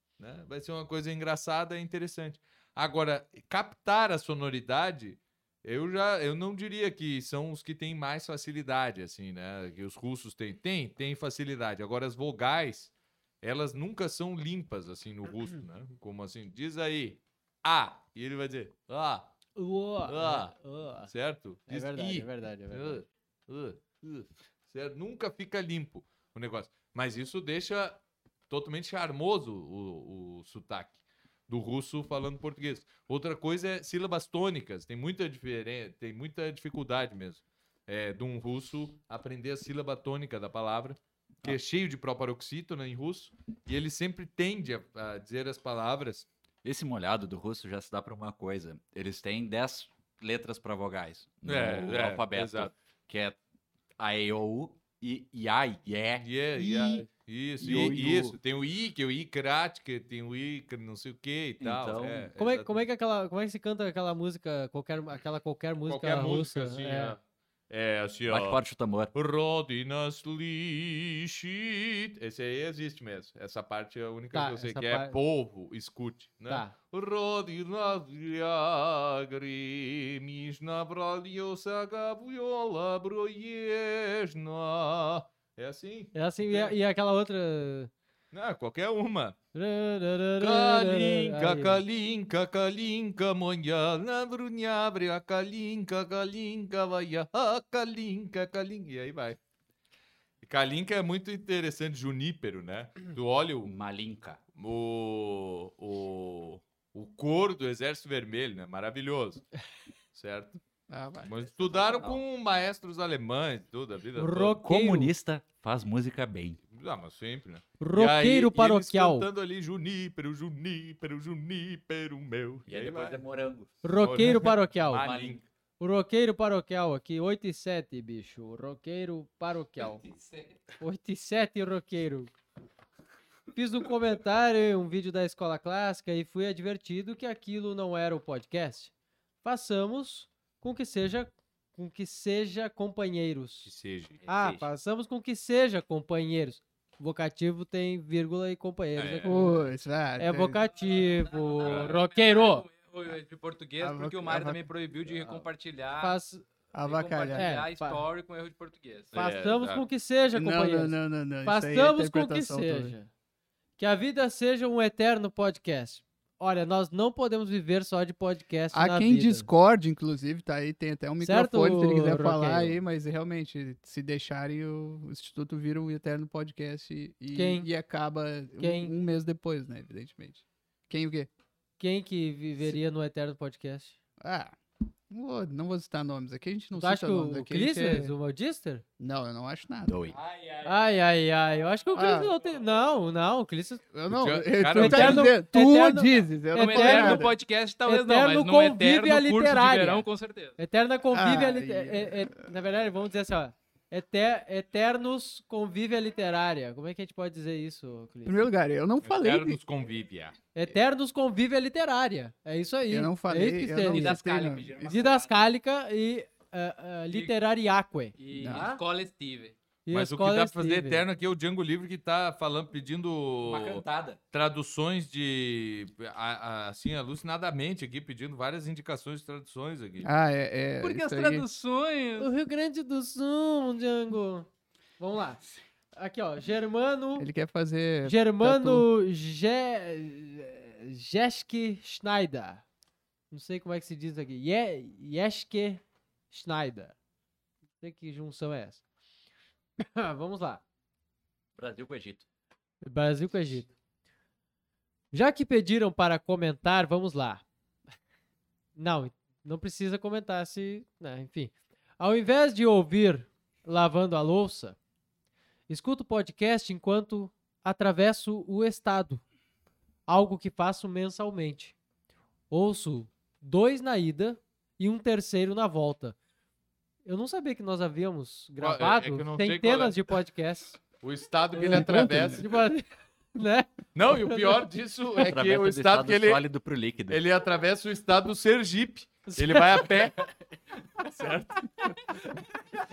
Né? Vai ser uma coisa engraçada e interessante. Agora, captar a sonoridade, eu já eu não diria que são os que têm mais facilidade, assim, né? Que os russos têm. Tem, tem facilidade. Agora, as vogais, elas nunca são limpas, assim, no russo, né? Como assim, diz aí, A, e ele vai dizer, ah, Ah. certo? É verdade, é verdade, é "Ih", verdade. "Ih", "Ih", uh, certo? Nunca fica limpo o negócio. Mas isso deixa totalmente charmoso o, o sotaque do russo falando português. Outra coisa é sílabas tônicas. Tem muita diferença, tem muita dificuldade mesmo. É, de um russo aprender a sílaba tônica da palavra, que Ah. é cheio de proparoxítona em russo, e ele sempre tende a- a dizer as palavras Esse molhado do russo já se dá pra uma coisa. Eles têm 10 letras pra vogais no alfabeto, É, exato. que é a, e, o, u e iá, ié. Yeah, I. yeah. Isso, Io, i- io. isso. Tem o I, que é o I crática, tem o I, que não sei o que e tal. Então, é, Como é, exatamente. como é que aquela, como é que se canta aquela música, qualquer, aquela qualquer música Qualquer russa? música, assim, é. é. É, assim, Bate ó. forte o tambor. Rodinas lixit. Esse aí existe mesmo. Essa parte é a única Tá, que eu sei essa que é par- povo, escute. Né? Tá. Rodinas lagrimis navraliosa gaviola broiesna. É assim. É assim, e, a- e aquela outra. Ah, qualquer uma. Aí. Calinca, calinca, calinca, manhã, na brunhabre, a calinca, calinca, vai, a calinca, calinca, e aí vai. E Calinca é muito interessante, junípero, né? Tu olha o, Malinca. o, o, o cor do Exército Vermelho, né? Maravilhoso, certo? Ah, vai. Mas estudaram com maestros alemães, tudo, a vida toda. Roqueiro, Comunista faz música bem. Ah, mas sempre, né? E aí, e roqueiro eles paroquial. cantando ali, junípero, junípero, junípero meu. E aí depois vai. é morango. Roqueiro Ah, paroquial. Malinca. O roqueiro paroquial aqui, 8 e 7, bicho. O roqueiro paroquial. 8 e 7, roqueiro. Fiz um comentário em um vídeo da escola clássica e fui advertido que aquilo não era o podcast. Façamos com que seja com que seja Que companheiros. seja. Ah, seja. façamos com que seja companheiros. Vocativo tem vírgula e companheiros. É. aqui. Pois, ah, tem- É vocativo, roqueiro. De português, Ah, porque o vaca- Mário ah, também proibiu de é. compartilhar, Faz- Avacalhar. É, compartilhar fa- story com erro de português. façamos exato. com que seja não, companheiros. não, não, não, não. isso aí é Façamos com que interpretação toda. seja. Que a vida seja um eterno podcast. Olha, nós não podemos viver só de podcast Há na quem vida. discorde, inclusive, tá aí, tem até um Certo, microfone se ele quiser falar roqueiro? aí, mas realmente, se deixarem, o o Instituto vira um eterno podcast e, e- Quem? e acaba um- Quem? Um, mês depois, né, evidentemente. Quem o quê? Quem que viveria no eterno podcast? Ah, não vou, não vou citar nomes aqui, a gente não é tu cita acha que nomes o, o aqui. a gente Clísteres, é- o Maldister? Não, eu não acho nada. Doi. Ai, ai, ai. Eu acho que o Ah. Clísteres não tem... Não, não, o Clísteres... Eu não, Cara, eu- cara, tu, tá eterno- dizendo, tu eterno- dizes, eu não No falei Eterno eterno nada. podcast, talvez Eterno não, mas no convívio é eterno curso de literário. verão, com certeza. Eterna convívia... Ai. lite- é- é- é- Na verdade, vamos dizer assim, ó. Ete- Eternos convívia literária. Como é que a gente pode dizer isso, Em Clísteres? primeiro lugar, eu não falei. Quero nos é. convívia. Eternos convívia literária. É isso aí. Eu É não falei. eu isso, não Clísteres. citei Didascálica, nome. pediram uma Didascálica e uh, uh, literariaque. E Tá. escola é Steve. E Mas o que Scholar dá pra fazer Steve. eterno aqui é o Django Livre que tá falando, pedindo Uma cantada. traduções de. a- a- assim, alucinadamente aqui, pedindo várias indicações de traduções aqui. Ah, é. é Porque as isso aí. é traduções. O Rio Grande do Sul, Django. Vamos lá. Aqui, ó. É, Germano. Ele quer fazer. Germano Je... Jeske Schneider. Não sei como é que se diz aqui. Ye... Jeske Schneider. Não sei que junção é essa. Vamos lá. Brasil com Egito. Brasil com Egito. Já que pediram para comentar, vamos lá. Não, não precisa comentar se. né, enfim. Ao invés de ouvir lavando a louça, escuto o podcast enquanto atravesso o estado. Algo que faço mensalmente. Ouço dois na ida e um terceiro na volta. Eu não sabia que nós havíamos Qual- é- é que gravado eu não sei qual é. centenas de podcasts. O estado que ele Ele conta, atravessa. Tipo, né? Não, e o pior disso é que Atravessa o do estado que ele. sólido pro líquido. Ele atravessa o estado do Sergipe. Ele vai a pé. certo?